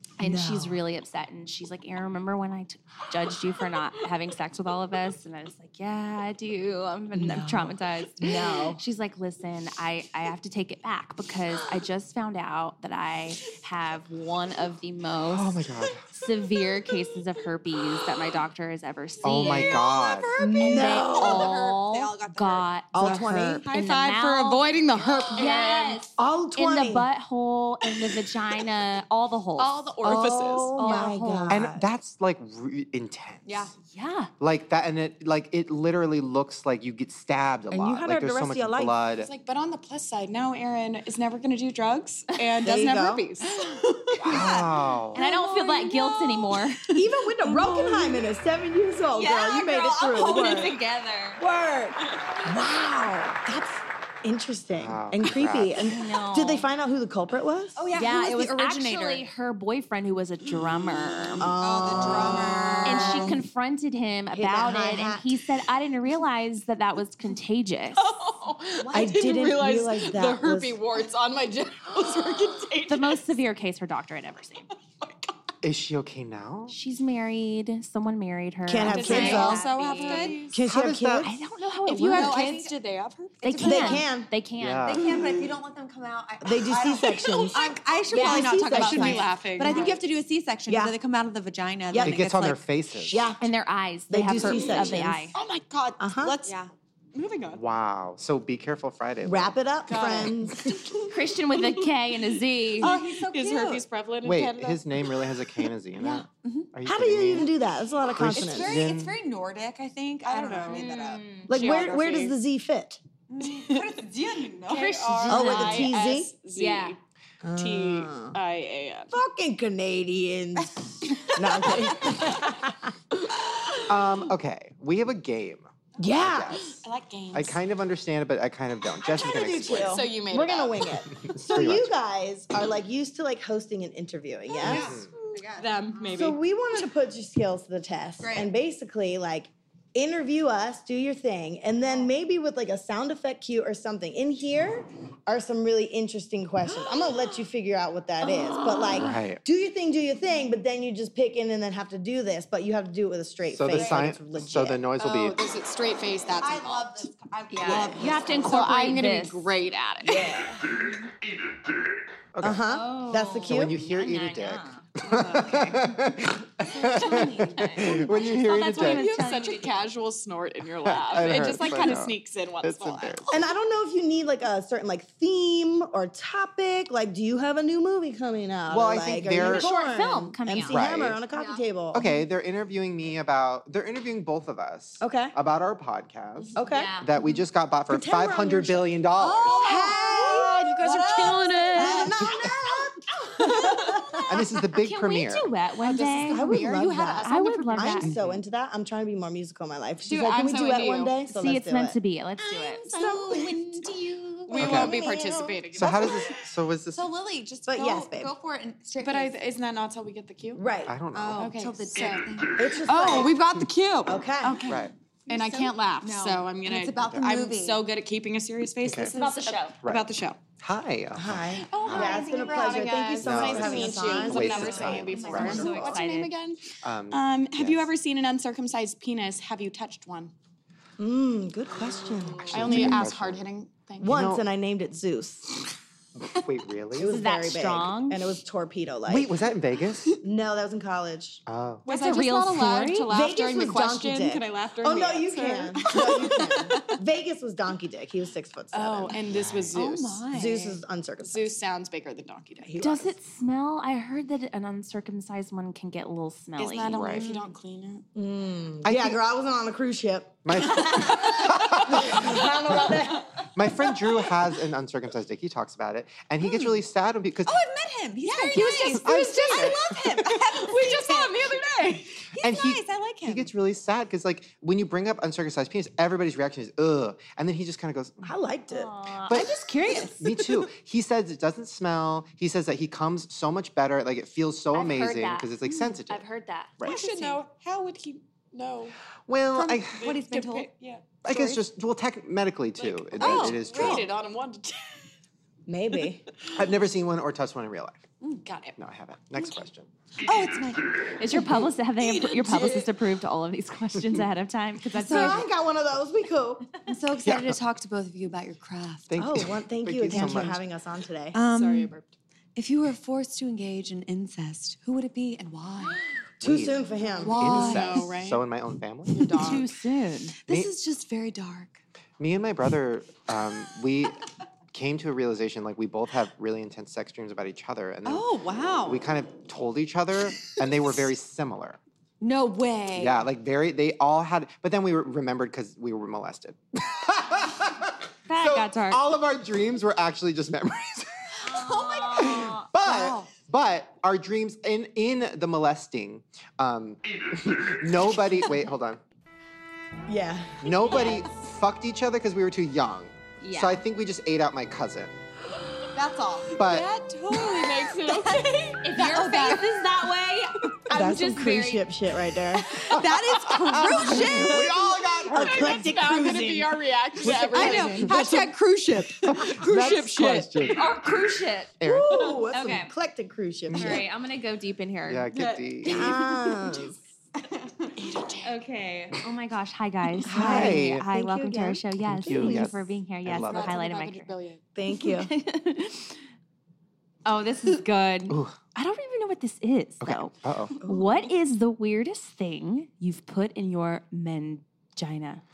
and she's really upset. And she's like, "Aaron, remember when I t- judged you for not having sex with all of us?" And I was like, "Yeah, I do. I'm, I'm traumatized." No. She's like, "Listen, I I have to take it back because I just found out that I have one of the most oh my god. severe cases of herpes that my doctor has ever seen." Oh my god. And they No. all, They all got the herpes. got All the 20? herp High in the five for mouth. avoiding the herp. Yes. All 20. In the butthole, in the vagina, all the holes. All the orifices. Oh my All- God. And that's like re- intense. Yeah. yeah. Like that, and it like it literally looks like you get stabbed a And you lot. had like her there's the so rest much of your life. blood. It's like, but on the plus side, now Aaron is never going to do drugs and There doesn't you have go. herpes. Oh wow. And I don't feel that guilt anymore. Even with the Rockenheim in at seven years old, girl, you made it through. Put it Word. together. Word. Wow. That's interesting Wow, and creepy. congrats. And No. did they find out who the culprit was? Oh yeah, who Yeah, was it was the originator. actually her boyfriend who was a Mm, drummer. oh, the drummer. and she confronted him about it, and hi-hat. he said, "I didn't realize that that was contagious." Oh, I didn't realize that the was- herpes warts on my genitals were contagious. the most severe case her doctor had ever seen. Is she okay now? She's married. Someone married her. Can't have Did kids, they though. also- have herpes? Can she How have does that- kids? I don't know how it If you works. have kids, do they have herpes? they can. They can. They can. Yeah. They can, but if you don't let them come out, I, They do I don't- C-sections. I, I should Yeah, probably not talk about C-section. Shouldn't be science. laughing. But I think you have to do a C-section Yeah. so they come out of the vagina. Yeah. then It think gets on their like- faces. Yeah. And their eyes. They, They have do herpes of the C-sections. eye. Oh my God. Uh-huh. Let's. Yeah. Moving on. Wow. So be careful Friday. Wrap it up, friends. Christian with a K and a Z. Oh, he's so Is cute. herpes prevalent in Wait, Canada? his name really has a K and a Z in it? Are you mm-hmm. How do kidding you me? even do that? That's a lot of Christian. confidence. It's very, it's Then- very Nordic, I think. I don't know. I made that up. Like where where does Geography. the Z fit? What is Dian? Oh, with a T Z? Z. Yeah. Uh, T I A N. Fucking Canadians. no, I'm kidding. Um, okay, we have a game Yeah. I like games. I kind of understand it, but I kind of don't. Jess is kinda gonna do explain. too. so you made We're it gonna up. wing it. So Pretty you much. guys are like used to like hosting and interviewing, yes? Them, maybe. So we wanted to put your skills to the test Great. and basically like interview us, do your thing, and then maybe with like a sound effect cue or something. In here are some really interesting questions. I'm gonna let you figure out what that is, but like Right. do your thing, do your thing, but then you just pick in and then have to do this, but you have to do it with a straight So face. the like science, it's legit. so the noise will Oh, be. this is straight face. That's I involved. love this. I love Uh, You have to So incorporate I'm gonna this. be great at it. Okay. uh huh. That's the Oh. cue. So when you hear Nah, eat a nah, dick. uh, okay. when you hear Oh, eat a that's what I dick. was You have telling such a you. casual snort in your laugh. I it heard, just like but kind of no. sneaks in once It's in a while. embarrassing. and I don't know if you need like a certain like theme or topic. Like, do you have a new movie coming out? Well, Or, I like, think are you they're- in Short porn? film coming MC out. Hammer Right. on a coffee table. Okay, they're interviewing me about. They're interviewing both of us. Okay. Mm-hmm. About our podcast. Okay. Yeah. That we just got bought for Pretend we're on five your hundred show. billion dollars. Oh, Hey, you guys are killing it. And this is the big Can premiere. we duet one day? I would love You had that. us I would love I'm that. so into that. I'm trying to be more musical in my life. She's Dude, like, can I'm we so do that into one you. day? So See, let's it's do meant it. to be. Let's do it. So- We Okay. won't be participating. in So how that. does this? So is this? So Lily, just But go, yes, babe. go for it and straight But I, face. isn't that not till we get the cue? Right. I don't know. oh, Okay, till the so- dick thing. It's just Oh, like- we've got the cue. Okay. okay. Right. And I can't laugh, No. so I'm And gonna. it's about the I'm movie. so good at keeping a serious face. Okay. This About the is show. Right. About the show. Hi. uh, Hi. Oh, yeah, it's been a pleasure. Thank you so No, much for it's having been us a pleasure. on. Waste I've never of seen you time. before. Right. I'm so What's your name excited. again? Um, Um, have you yes. ever seen an uncircumcised penis? Have you touched one? Mm, good question. Actually, I that's only a good ask question. hard hitting things. Once, know- and I named it Zeus. Wait, really? It was that very big, strong? and it was torpedo like. Wait, was that in Vegas? no, that was in college. Oh. Was That's I a just real not allowed story? to laugh Vegas during the was donkey question? dick. Can I laugh during Oh the no, you can. answer? No, you can. Vegas was donkey dick. He was six foot Oh, seven. and Oh this was Zeus. Zeus is uncircumcised. Zeus sounds bigger than Donkey Day. He Does was. it smell? I heard that an uncircumcised one can get a little smelly. Isn't that only Right. if you don't clean it? Mm. I yeah, think- girl, I wasn't on a cruise ship. My, I don't know about that. my friend Drew has an uncircumcised dick. He talks about it, and he gets really sad because Oh, I've met him. He's very he was nice. just- he was just- I love him. I haven't We seen just saw him the other day. He's and he- nice. I like him. he gets really sad because like when you bring up uncircumcised penis, everybody's reaction is ugh, and then he just kind of goes. I liked it. But I'm just curious. Me too. He says it doesn't smell. He says that he comes so much better. Like it feels so I've heard amazing that. because it's like sensitive. I've heard that. I should know. How would he know? Well, from I, what he's been told? Yeah. I guess just well, tech medically too. it- oh, it is true. rated on him one to ten. Maybe. I've never seen one or touched one in real life. Got it. No, I haven't. Next question. oh, it's my. Is your publicist have they appro- your publicist approved all of these questions ahead of time? Because that's So I ain't got one of those. We cool. I'm so excited to talk to both of you about your craft. Thank Oh, you. one, thank you again for having us on today. Um, Sorry, I burped. If you were forced to engage in incest, who would it be and why? Too soon for him. Why? Incest. know, right? So in my own family, too soon. This is just very dark. me and my brother, um, we came to a realization like we both have really intense sex dreams about each other, and then Oh wow! we kind of told each other, and they were very similar. no way. Yeah, like very. They all had, but then we were remembered because we were molested. That So got dark. All of our dreams were actually just memories. Oh my god. But Wow. but our dreams in in the molesting, um, nobody. Wait, hold on. Yeah. Nobody fucked each other because we were too young. Yeah. So I think we just ate out my cousin. That's all. But that totally makes it if your face is that way, I'm That's some just cruise very. ship shit right there. that is cruise ship. we all got hurt. Eclectic cruising. our reaction to I know. Hashtag cruise ship. Cruise ship Next shit. question. Oh, cruise ship. Erin. Ooh, that's Okay. some eclectic cruise ship All shit. right, I'm gonna go deep in here. Yeah, get the. Yes. Okay. Oh my gosh. Hi guys. Hi. Hi. Thank you welcome to again. our show. Yes. Thank you. you, Yes. for being here. I Yes. love The it. highlight of my career. Thank you. oh, this is good. Ooh. I don't even know what this is Okay. Uh though. oh. What is the weirdest thing you've put in your mangina?